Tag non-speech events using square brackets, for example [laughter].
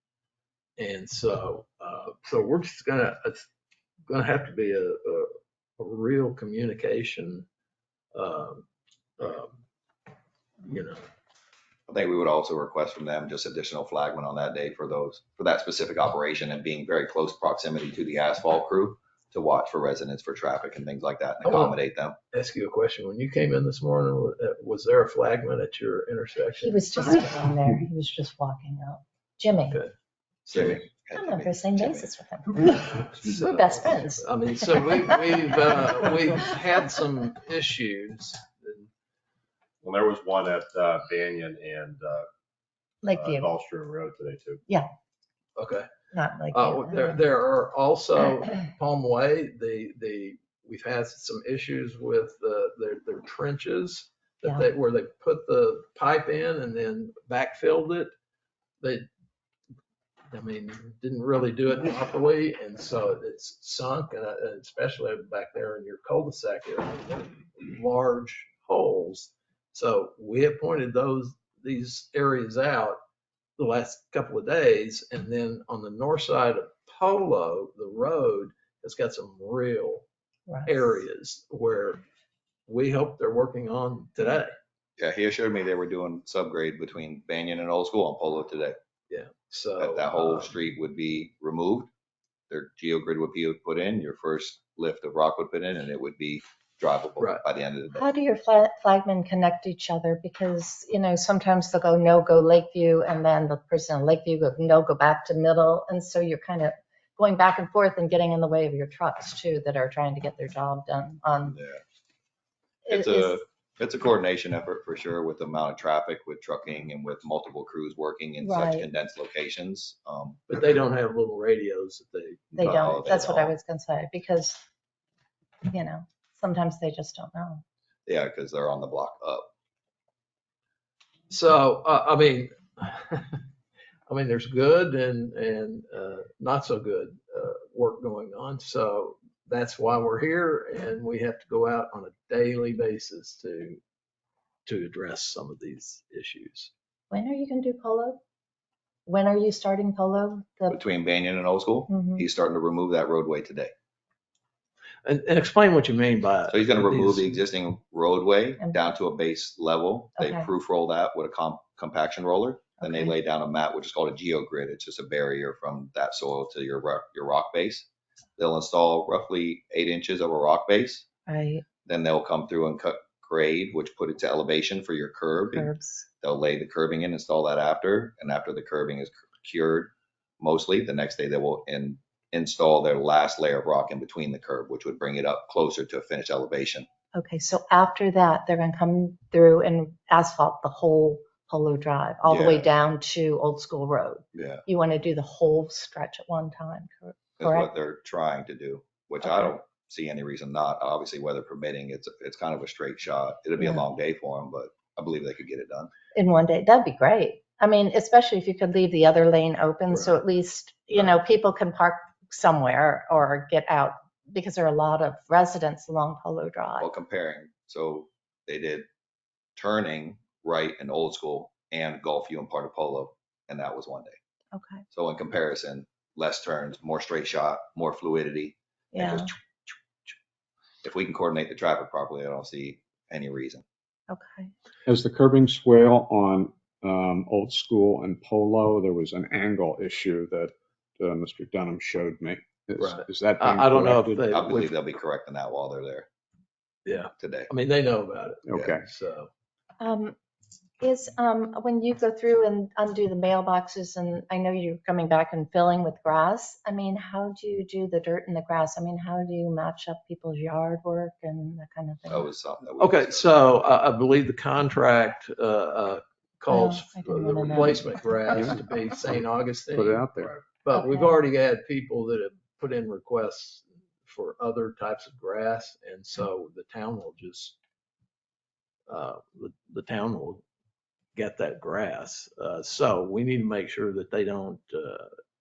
And so, uh, so we're just gonna, it's gonna have to be a, a, a real communication, um, um, you know, I think we would also request from them just additional flagmen on that day for those, for that specific operation and being very close proximity to the asphalt crew to watch for residents for traffic and things like that and Oh, well. accommodate them. ask you a question. When you came in this morning, wa- uh, was there a flagman at your intersection? He was just in there. He was just walking out. Jimmy. Good. Jimmy. I'm on the same Jimmy. basis with him. We're best friends. I mean, so we, we've, uh, we've had some issues. Well, there was one at uh, Banyan and uh, uh, Lakeview, Gulfstream Road today too. Okay. not Lakeview. Uh, there, there are also Palm Way, the, the, we've had some issues with the, their, their trenches Yeah. that they, where they put the pipe in and then backfilled it. They, I mean, didn't really do it properly and so it's sunk and uh, especially back there in your cul-de-sac, there are large holes. So we have pointed those, these areas out the last couple of days. And then on the north side of Polo, the road has got some real Right. areas where we hope they're working on today. Yeah, he assured me they were doing subgrade between Banyan and Old School on Polo today. So That, that whole uh, street would be removed. Their geogrid would be put in, your first lift of rock would put in, and it would be drivable Right. by the end of the day. How do your fla- flagmen connect each other? Because, you know, sometimes they'll go, no, go Lakeview, and then the person in Lakeview go, no, go back to middle. And so you're kind of going back and forth and getting in the way of your trucks too that are trying to get their job done on. Yeah. it It's is- a, it's a coordination effort for sure with the amount of traffic, with trucking and with multiple crews working in such Right. condensed locations. Um, but they don't have little radios that they, They not all don't, of it that's at what I all. was gonna say, because, you know, sometimes they just don't know. Yeah, because they're on the block up. so, uh, I mean, [laughs] I mean, there's good and, and, uh, not so good, uh, work going on. So that's why we're here and we have to go out on a daily basis to, to address some of these issues. When are you gonna do polo? When are you starting polo? The- Between Banyan and Old School, Mhm. he's starting to remove that roadway today. And, and explain what you mean by. So he's gonna remove the these- existing roadway Okay. down to a base level. They Okay. proof roll that with a comp, compaction roller. Then they Okay. lay down a mat, which is called a geogrid. It's just a barrier from that soil to your rock, your rock base. They'll install roughly eight inches of a rock base. Right, Then they'll come through and cut grade, which put it to elevation for your curb. curbs. They'll lay the curbing in, install that after, and after the curbing is cured, mostly, the next day they will in, install their last layer of rock in between the curb, which would bring it up closer to a finished elevation. Okay, so after that, they're gonna come through and asphalt the whole Polo Drive, all the way Yeah. down to Old School Road. Yeah. You wanna do the whole stretch at one time, correct? Is what Correct. they're trying to do, which I Okay. don't see any reason not. Obviously, weather permitting, it's, it's kind of a straight shot. It'll be a Yeah. long day for them, but I believe they could get it done. in one day, that'd be great. I mean, especially if you could leave the other lane open, so at least, you know, people can park somewhere or get out, because there are a lot of residents along Polo Drive. Well, comparing, so they did turning right in Old School and Gulfview and part of Polo, and that was one day. Okay, So in comparison, less turns, more straight shot, more fluidity. and yeah, just choo, choo, choo. If we can coordinate the traffic properly, I don't see any reason. okay. As the curbing swale on um, Old School and Polo, there was an angle issue that uh, Mr. Dunham showed me. Is- Right. Is that being I, I don't know if corrected? they, I believe I they'll be correcting that while they're there. Yeah. Today. mean, they know about it. Okay. So, Um, Is, um, when you go through and undo the mailboxes, and I know you're coming back and filling with grass, I mean, how do you do the dirt and the grass? I mean, how do you match up people's yard work and that kind of thing? That was something that we. okay, discussed. so uh, I, I believe the contract, uh, uh, calls Oh, I for didn't the wanna know. [laughs] replacement grass to be St. Put it Augustine. out there. But we've Okay. already had people that have put in requests for other types of grass. And so the town will just, uh, the, the town will get that grass. Uh, so we need to make sure that they don't, uh,